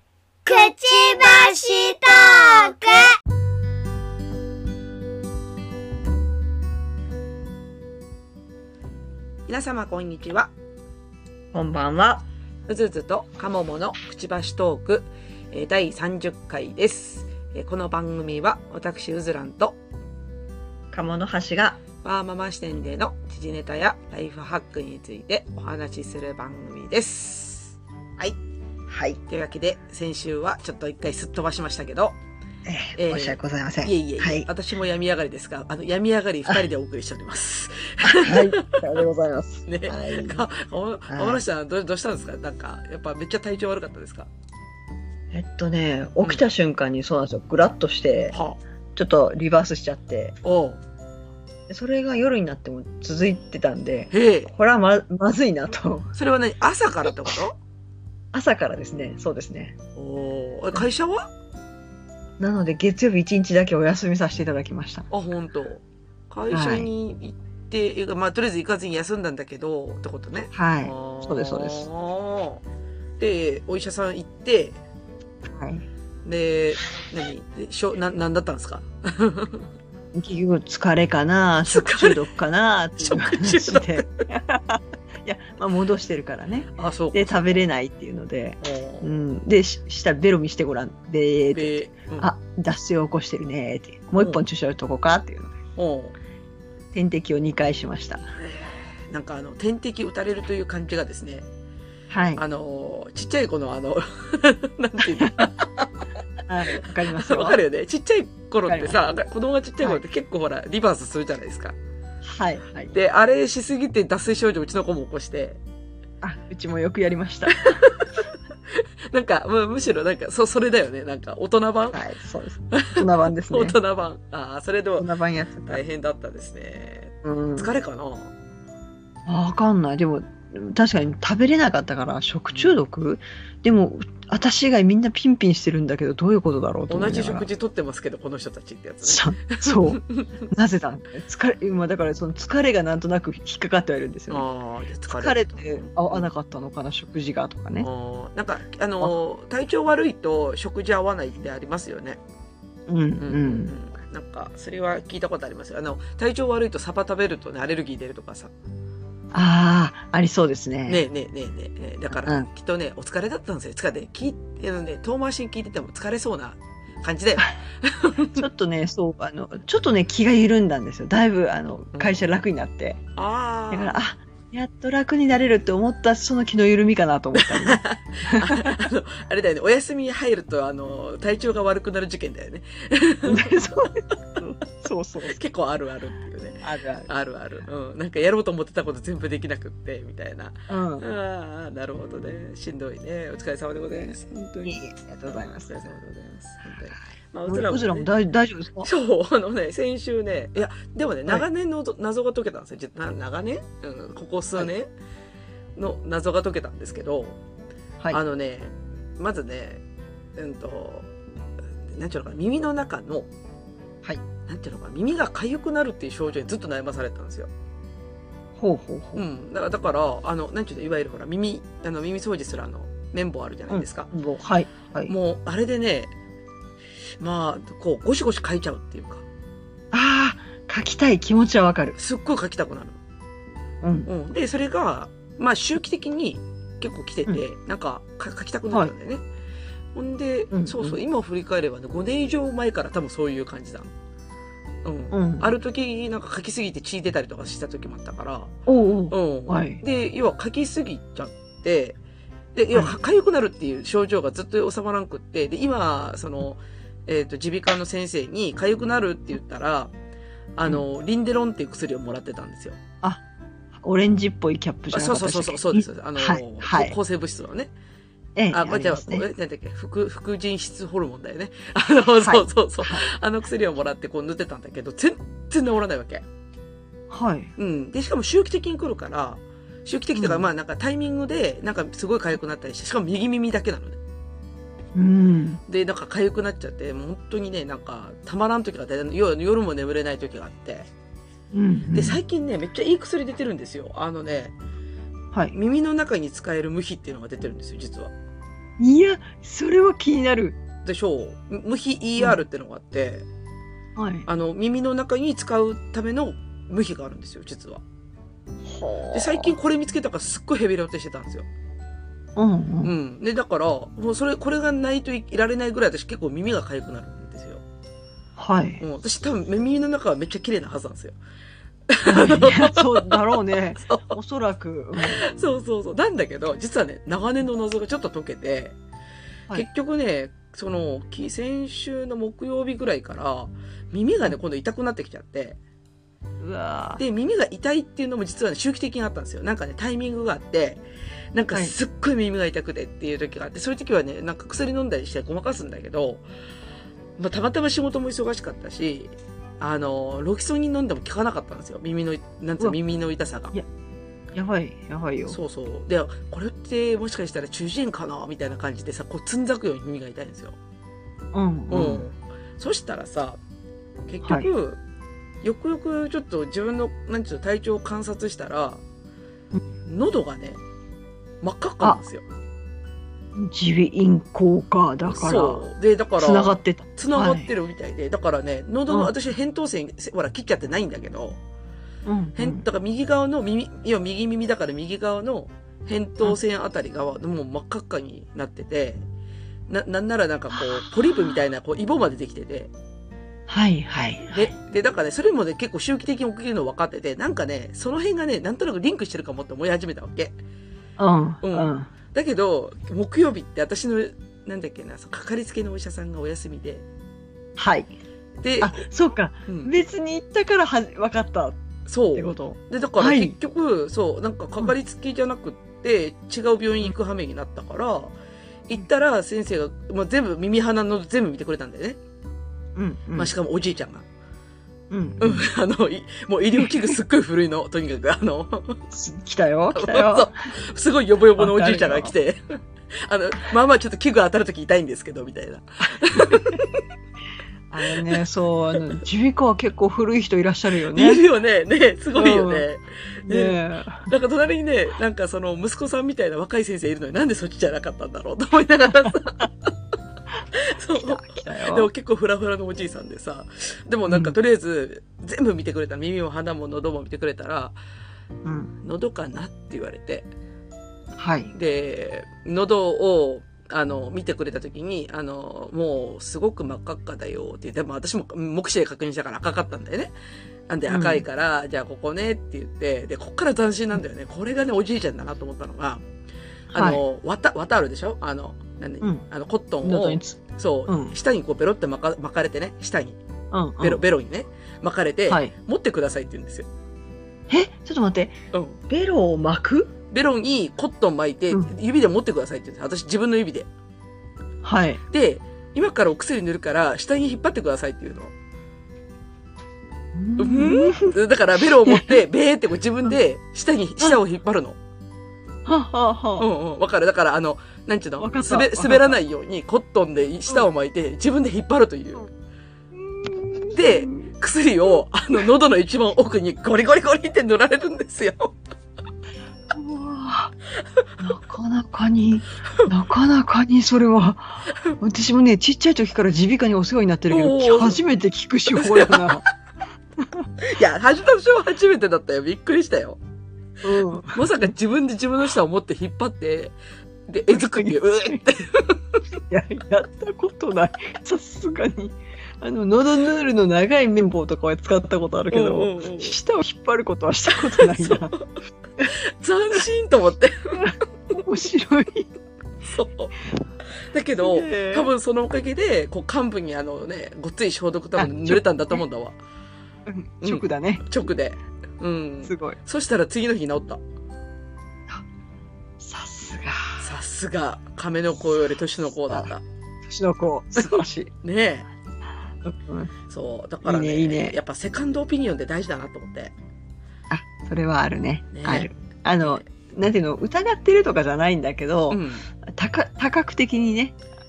くちばしトーク皆様こんにちは。こんばんは。うずうずとカモモのくちばしトーク、えー第30回です。えーこの番組は私うずらんと鴨の橋がワーママ視点での時事ネタやライフハックについてお話しする番組です。はい。はい、というわけで先週はちょっと一回すっ飛ばしましたけど、えーえー申し訳ございません。いえいえいえ、はい。私も病み上がりですが、あの病み上がり二人でお送りしております。はい、さようでございます。ね。はいか、お、おろさんどうどうしたんですかなんか、やっぱめっちゃ体調悪かったですかえっとね、起きた瞬間にそうなんですよ。ぐらっとして、はちょっとリバースしちゃって、あ、おうでそれが夜になっても続いてたんで、へえ。これはままずいなと。それは何朝からってこ朝からですね、そうですね。とおーえ会社はなので月曜日一日だけお休みさせていただきました。あ、本当。会社に行って、えまあ、とりあえず行かずに休んだんだけど、ってことね。はい。はそそうですそうです。で、お医者さん行って、い。で、何でしょな、なんだったんですか結局疲れかな、疲れ食中毒かなっていう食中話毒で。 いや、まあ戻してるからね。あ、そうか。で、食べれないっていうので。おーうん、でししたらベロ見してごらんでーってで、うん、あ脱水を起こしてるねーってもう一本注射打っとこうかっていうのでおー点滴を2回しましたなんかあの、点滴打たれるという感じがですね、はいあのー、ちっちゃい子のあの、 なんていうのはいわかりますよわかるよね。ちっちゃい頃ってさ、子供がちっちゃい頃って結構ほら、リバースするじゃないですか。はいはいで、あれしすぎて脱水症状うちの子も起こして、あうちもよくやりましたなんか、むむしろなんか、そ、それだよね。なんか、大人版、はいそ うです大人版ですね大人版。ああ、それで大も人版やってた大変だったですね。うん疲れかなわかんないでも確かに食べれなかったから食中毒でも私以外みんなピンピンしてるんだけどどういうことだろうと思同いなじがら食事とってますけど、この人たちってやつね。さそう。なぜだ疲れ、今だからその疲れがなんとなく引っかかってはいるんですよ、ね。ああ、じゃあ疲疲れれたて合わなかったのかな、食事がとかね。あーなんか、あのー、体調悪いと食事合わないってありますよね。うんううんん。なんか、それは聞いたことありますよ。あの、体調悪いとサバ食べるとね、アレルギー出るとかさ。ああ、ありそうですね。ねえねえねえねえねえだから、うんきっとね、お疲れだったんですよ。疲れて、聞いて、あのね、遠回しに聞いてても疲れそうな感じだよ。ちょっとね、そう、あの、ちょっとね、気が緩んだんですよ。だいぶ、あの、会社楽になって。あだから、あ。あ、やっと楽になれるって思った、その気の緩みかなと思ったんで あの、あれだよね、お休みに入ると、あの、体調が悪くなる事件だよね。そうそうそう。結構あるあるっていうね。あるある。あるある。うん。なんかやろうと思ってたこと全部できなくって、みたいな。うん。ああ、なるほどね。しんどいね。お疲れ様でございます。本当いえに。いえありがとうございまおす。疲れ様でございます。本当に。まあ、うずらもうねずらも大大丈夫ですかそう、あのね、先週ね、いや、でもね、い長年のぞ謎が解けたんですよ。じゃな長年、うん、ここ数年の謎が解けたんですけど、はい。あのね、まずね、うんと、なんていうのかな、耳の中の、はい。なんていうのかな、耳が痒くなるっていう症状にずっと悩まされてたんですよ。ほうほうほうう。ん。だから、だからあの、なんていうの、いわゆるほら、耳、あの、耳掃除するあの、綿棒あるじゃないですか。もうはい。はい。もう、あれでね、まあ、こう、ゴシゴシ書いちゃうっていうか、ああ、書きたい気持ちはわかる。すっごい書きたくなる。うん。うん、でそれが、まあ、周期的に結構来てて、なんかか書きたくなったんだよね、ほんで、うんそうそうう今振り返ればね5年以上前から多分そういう感じだうん、うん。ある。る時なんか書きすぎて血出たりとかした時もあったから、おうおう。うんはいで要は書きすぎちゃってで要ははい痒くなるっていう症状がずっと収まらんくってで今その、えっと耳鼻科の先生に痒くなるって言ったらあの、リンデロンっていう薬をもらってたんですよオレンジっぽいキャップじゃあそなかうったそうでしそうそうそたっけうです。あの、はい。はい。抗生物質のね。ええ、あ、これじゃあ、りますねえなんだっけ、副、副腎質ホルモンだよね。 あの、そうそうそう。あの薬をもらってこう塗ってたんだけど、全然治らないわけ。はい。うん。で、しかも周期的に来るから、周期的とか、うんまあなんかタイミングで、なんかすごい痒くなったりして、しかも右耳だけなのね。うん。で、なんか痒くなっちゃって、もう本当にね、なんかたまらん時があって、夜夜も眠れない時があって。うん。で、最近ね、めっちゃいい薬出てるんですよ。あのね、はい。耳の中に使える無比っていうのが出てるんですよ、実は。いや、それは気になる。でしょうむ無比 ER ってのがあって、はい。あの耳の中に使うための無比があるんですよ実はで最近、これ見つけたからすっごいヘビロテしてたんですようんう。うんんでだからもうそれこれがないといいられないぐらい私結構耳が痒くなるんですよはい。うん、私多分耳の中はめっちゃ綺麗なはずなんですよ。 いやそうだろうね。おそらく。うんそうそうそう。なんだけど、実はね、長年の謎がちょっと解けて、はい結局ね、その、き先週の木曜日ぐらいから、耳がね、今度痛くなってきちゃって、うわで、耳が痛いっていうのも実はね、周期的にあったんですよ。なんかね、タイミングがあって、なんかはいすっごい耳が痛くてっていう時があって、そういう時はね、なんか薬飲んだりしてごまかすんだけど、まあ、たまたま仕事も忙しかったし、あの、ロキソニン飲んでも効かなかったんですよ。耳の、なんつううのわ耳の痛さが。やばい、やばいよ。そうそう。で、これってもしかしたら中耳炎かなみたいな感じでさ、こう、つんざくように耳が痛いんですよ。うんう。うんん。そしたらさ、結局、よくよくちょっと自分の、なんちゅうの、体調を観察したら、喉がね、真っ赤っかなんですよ。耳鼻咽喉か、だから、そう。で、だから、つながってた。繋がってるみたいで、だからね、喉うの、ん私、扁桃腺、せほら、切っちゃってないんだけど、うんうん扁だから右側の耳、いや、右耳だから右側の扁桃腺あたりが、もう真っ赤っかになってて、な、なんならなんかこう、ポリープみたいな、こう、イボまでできてて、はいはい。で、で、だからね、それもね、結構周期的に起きるの分かってて、なんかね、その辺がね、なんとなくリンクしてるかもって思い始めたわけ。うんううんん。だけど、木曜日って私の、なんだっけな、そうかかりつけのお医者さんがお休みで、はい。で、あ、そうか。うん別に行ったからは分かったっそう。てこと。で、だからはい結局、そう、なんかかかりつけじゃなくって、違う病院行く羽目になったから、行ったら先生が、まあ、全部耳鼻の全部見てくれたんだよね。うんうん。まあ、しかもおじいちゃんが。うんうん、あの、いもう医療器具すっごい古いの、とにかく、あの、来た よ、来たよ。すごいヨボヨボのおじいちゃんが来て、あの、まあまあちょっと器具当たるとき痛いんですけど、みたいな。あのね、そう、あの、耳鼻科は結構古い人いらっしゃるよいる ね。よね、ね、すごいよね。ねえなんか隣にね、なんかその息子さんみたいな若い先生いるのになんでそっちじゃなかったんだろうと思いながらさ。そう。来た、来たでもよ。結構フラフラのおじいさんでさ、でもなんかとりあえず全部見てくれた、耳も鼻も喉も見てくれたら、うん。喉かなって言われて、はい。で、喉を、あの、見てくれた時に、あの、もうすごく真っ赤っかだよって言って、まあ私も目視で確認したから赤かったんだよね。なんでうん赤いから、じゃあここねって言って、で、こっから斬新なんだよね。これがね、おじいちゃんだなと思ったのが、あはい。の、綿、綿あるでしょあの、なんで、うんあの、コットン喉をに、つ、そう、うん下にこうベロって巻か巻かれてね、下に、うん、うん。ベロ、ベロにね、巻かれて、はい。持ってくださいって言うんですよ。え、ちょっと待って。うん。ベロを巻くベロにコットン巻いてう、指で持ってくださいって言うんです私自分の指で。はい。で、今からお薬塗るから、下に引っ張ってくださいっていうの。ううんんだから、ベロを持 って、ベーってこう自分で、下に、下を引っ張るの。ははうは。んうん。わかる。だから、あの、なんちゅうのわかった滑わかった滑らないように、コットンで下を巻いて、自分で引っ張るという。で、薬を、あの、喉の一番奥にゴリゴリゴリって塗られるんですよ。うわぁなかなかに、なかなかにそれは、私もね、ちっちゃい時から耳鼻科にお世話になってるけおーど、初めて聞く手法やな。いや、初私は初めてだったよ。びっくりしたよ。うん。まさか自分で自分の下を持って引っ張って、で、えずく に、うーって。いや、やったことない。さすがに。あの、喉ヌールの長い綿棒とかは使ったことあるけど、うんうんうん舌を引っ張ることはしたことないそな。斬新と思って。面白い。そう。だけど すげえ、多分そのおかげで、こう、幹部にあのね、ごっつい消毒多分あ濡れたんだと思うんだわ。うん直だね。直で。うん。すごい。そしたら次の日治った。さすが。さすが、亀の子より年の子だった。年の子、素晴らしい。ねうんえ。そう。だからね、いいねいいねやっぱセカンドオピニオンって大事だなと思って。あ、それはあるね。ねある。あの、なんていうの、疑ってるとかじゃないんだけど、うん。多角多角的にね、